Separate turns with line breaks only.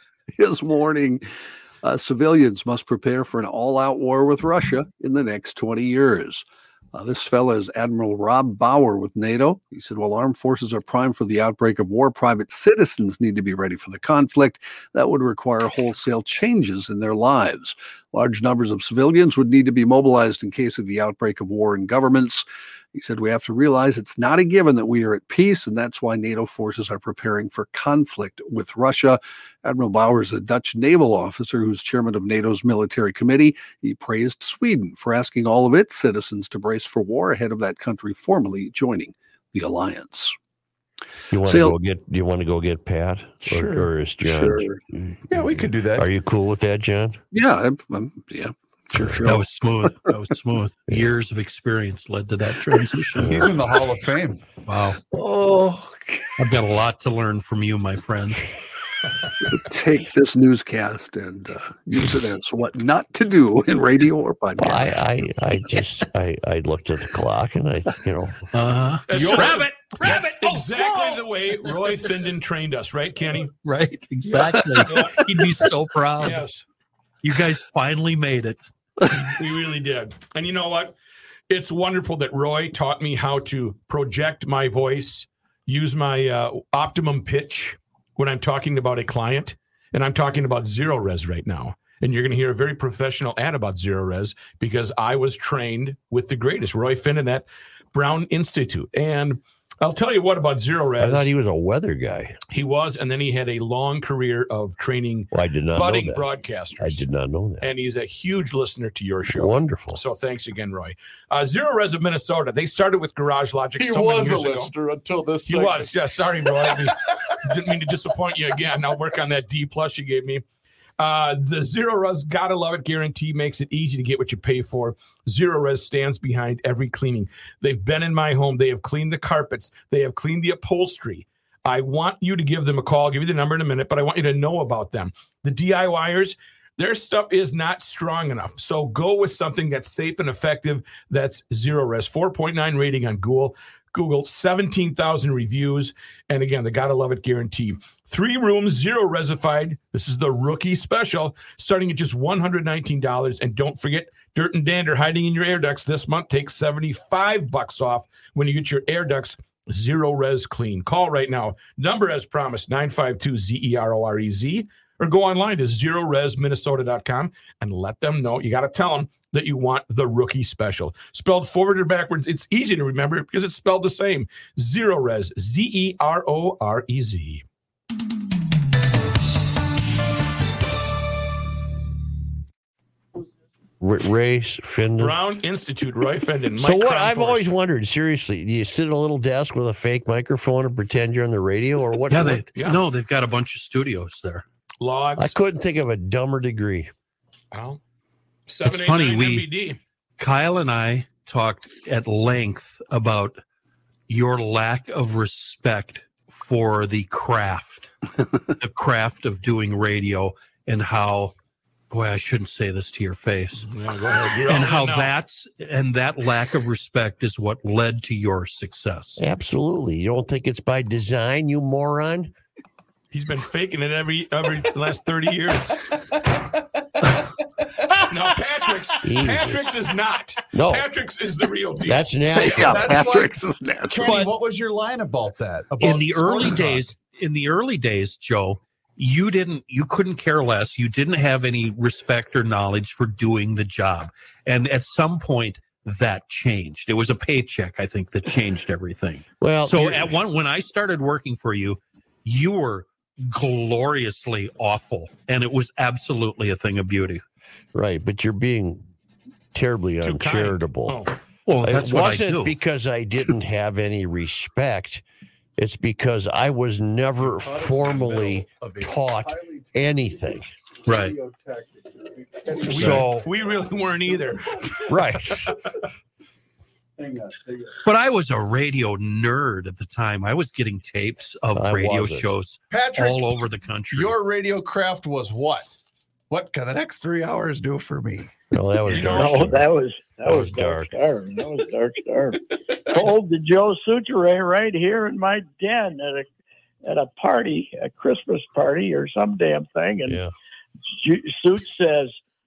is, is warning uh, civilians must prepare for an all out war with Russia in the next 20 years. Uh, this fellow is Admiral Rob Bauer with NATO. He said, While armed forces are primed for the outbreak of war, private citizens need to be ready for the conflict. That would require wholesale changes in their lives. Large numbers of civilians would need to be mobilized in case of the outbreak of war in governments. He said, We have to realize it's not a given that we are at peace, and that's why NATO forces are preparing for conflict with Russia. Admiral Bauer is a Dutch naval officer who's chairman of NATO's military committee. He praised Sweden for asking all of its citizens to brace for war ahead of that country formally joining the alliance.
You want to
Sale-
go get? You want to go get Pat? Or,
Sure.
or is John?
yeah, we could do that.
Are you cool with that, John?
Yeah, I'm, I'm- yeah, sure, sure.
That was smooth. That was smooth. Years of experience led to that transition.
He's in the Hall of Fame.
Wow.
oh,
I've got a lot to learn from you, my friend.
take this newscast and uh, use it as what not to do in radio or
Well, I,
podcast.
I, I just, I, I looked at the clock and I, you know,
Uh,
That's
You're-
just-
rabbit, rabbit,
That's
oh,
exactly
whoa!
the way Roy Finden trained us, right, Kenny?
right, exactly. He'd be so proud.
Yes,
You guys finally made it.
we really did. And you know what? It's wonderful that Roy taught me how to project my voice, use my uh, optimum pitch when I'm talking about a client. And I'm talking about zero res right now. And you're going to hear a very professional ad about zero res because I was trained with the greatest, Roy Finden at Brown Institute. And I'll tell you what about zero
I
res.
thought he was a weather guy.
He was, and then he had a long career of training
Well, I did not
budding
know that.
broadcasters.
I did not know that.
And he's a huge listener to your show.
Wonderful.
So thanks again, Roy. Uh, Zero Res of Minnesota. They started with Garage Logic. so many years ago.
until this.
He was. Yeah, sorry, Roy. I didn't mean to disappoint you again. I'll work on that D plus you gave me. Uh, the Zero Res Gotta Love It guarantee makes it easy to get what you pay for. Zero Res stands behind every cleaning. They've been in my home. They have cleaned the carpets. They have cleaned the upholstery. I want you to give them a call. I'll give you the number in a minute, but I want you to know about them. The DIYers, their stuff is not strong enough. So go with something that's safe and effective. That's Zero Res. 4.9 rating on Google. Google 17,000 reviews. And again, the Gotta Love It guarantee. Three rooms, zero resified. This is the rookie special, starting at just $119. And don't forget, dirt and dander hiding in your air ducts this month takes 75 bucks off when you get your air ducts zero res clean. Call right now. Number as promised, 952 Z E R O R E Z. Or go online to zeroresminnesota.com and let them know. You got to tell them that you want the rookie special. Spelled forward or backwards, it's easy to remember because it's spelled the same. Zero res, Z E R O R E Z.
R- Ray Findon.
Brown Institute, Roy Fenden.
Mm. So
Mike
what? I've
Kronforce.
always wondered. Seriously, do you sit at a little desk with a fake microphone and pretend you're on the radio, or what?
Yeah, they
Yeah.
no, they've got a bunch of studios there.
I
Logs.
couldn't think of a dumber degree.
Well, seven, eight,
funny,
nine
we-
MBD.
Kyle and I talked at length about your lack of respect for the craft, the craft of doing radio, and how, boy, I shouldn't say this to your face,
Yeah, go ahead. You're
and
on
how
now.
that's and that lack of respect is what led to your success.
Absolutely. You don't think it's by design, you moron?
he's been faking it every every last thirty years. no, Patrick's
Jesus. Oh.
Patrick's is not.
No,
Patrick's is the real deal.
that's natural.
yeah,
That's why-
Patrick's is natural.
Kenny,
But-
what was your line about that? About
in the
sports
early
talk?
days in the early days joe you didn't you couldn't care less you didn't have any respect or knowledge for doing the job and at some point that changed it was a paycheck i think that changed everything
Well,
so
you-
at one when i started working for you you were gloriously awful and it was absolutely a thing of beauty
right, but you're being terribly
Too kind.
uncharitable.
Oh,
well
it
that's what i
wasn't
do
because I didn't have any respect. It's because I was never formally taught anything.
right
we,
So-
we really weren't either.
Right.
but i was a radio nerd at the time i was getting tapes of
I
radio
wasn't.
shows
Patrick,
all over the country
your radio craft was what? What can the next three hours do for me?
Well, that was
You
dark.
No,
Stewart.
that was that,
That
was,
was
dark. Star. That was dark star. Told the Joe Suture right here in my den at a at a party, a Christmas party or some damn thing, and
yeah.
Ju- Suit says,